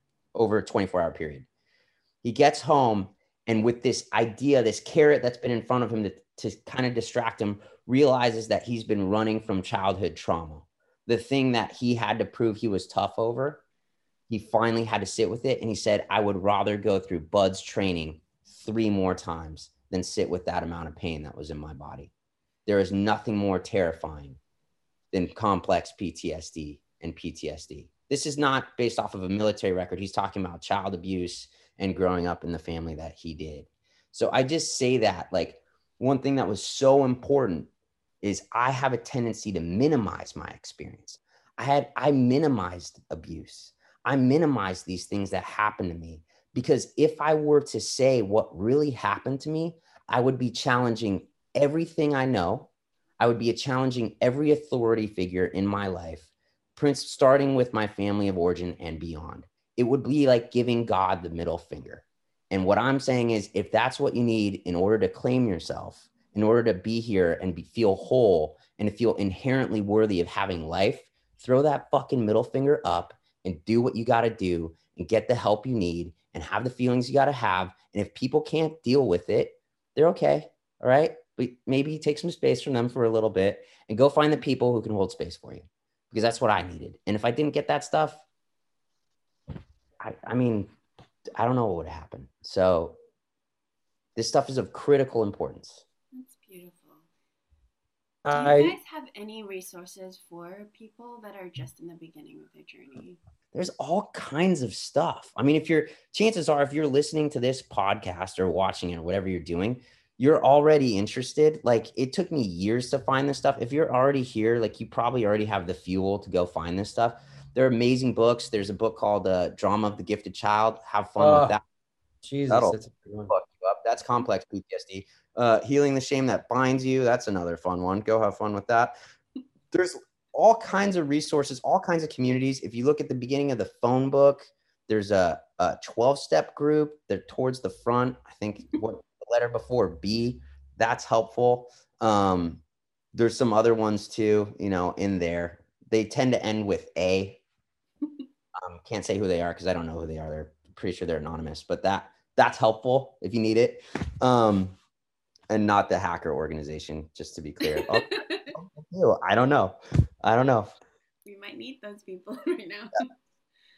over a 24 hour period. He gets home and with this idea, this carrot that's been in front of him to, to kind of distract him, realizes that he's been running from childhood trauma. The thing that he had to prove he was tough over, he finally had to sit with it. And he said, I would rather go through BUD/S training three more times than sit with that amount of pain that was in my body. There is nothing more terrifying than complex PTSD and PTSD. This is not based off of a military record. He's talking about child abuse and growing up in the family that he did. So I just say that like one thing that was so important is I have a tendency to minimize my experience. I had I minimized abuse. I minimize these things that happen to me because if I were to say what really happened to me, I would be challenging everything I know. I would be challenging every authority figure in my life, Prince starting with my family of origin and beyond it would be like giving God the middle finger. And what I'm saying is, if that's what you need in order to claim yourself, in order to be here and be, feel whole and to feel inherently worthy of having life, throw that fucking middle finger up and do what you got to do and get the help you need and have the feelings you got to have. And if people can't deal with it, they're okay. All right. But maybe take some space from them for a little bit and go find the people who can hold space for you because that's what I needed. And if I didn't get that stuff, I, I mean, I don't know what would happen. So this stuff is of critical importance. That's beautiful. Do you guys have any resources for people that are just in the beginning of their journey? There's all kinds of stuff. I mean, if you're chances are if you're listening to this podcast or watching it or whatever you're doing, you're already interested. Like it took me years to find this stuff. If you're already here, like you probably already have the fuel to go find this stuff. There are amazing books. There's a book called uh, Drama of the Gifted Child. Have fun with that. Jesus, That'll that's a good one. Up. That's complex PTSD. Uh, Healing the Shame That Binds You. That's another fun one. Go have fun with that. There's all kinds of resources, all kinds of communities. If you look at the beginning of the phone book, there's a, a 12 step group. They're towards the front. I think what letter before B. That's helpful. Um, there's some other ones too, you know, in there. They tend to end with A. Um, can't say who they are because I don't know who they are. They're pretty sure they're anonymous, but that that's helpful if you need it. Um, and not the hacker organization, just to be clear. oh, I don't know. I don't know. We might need those people right now. Yeah.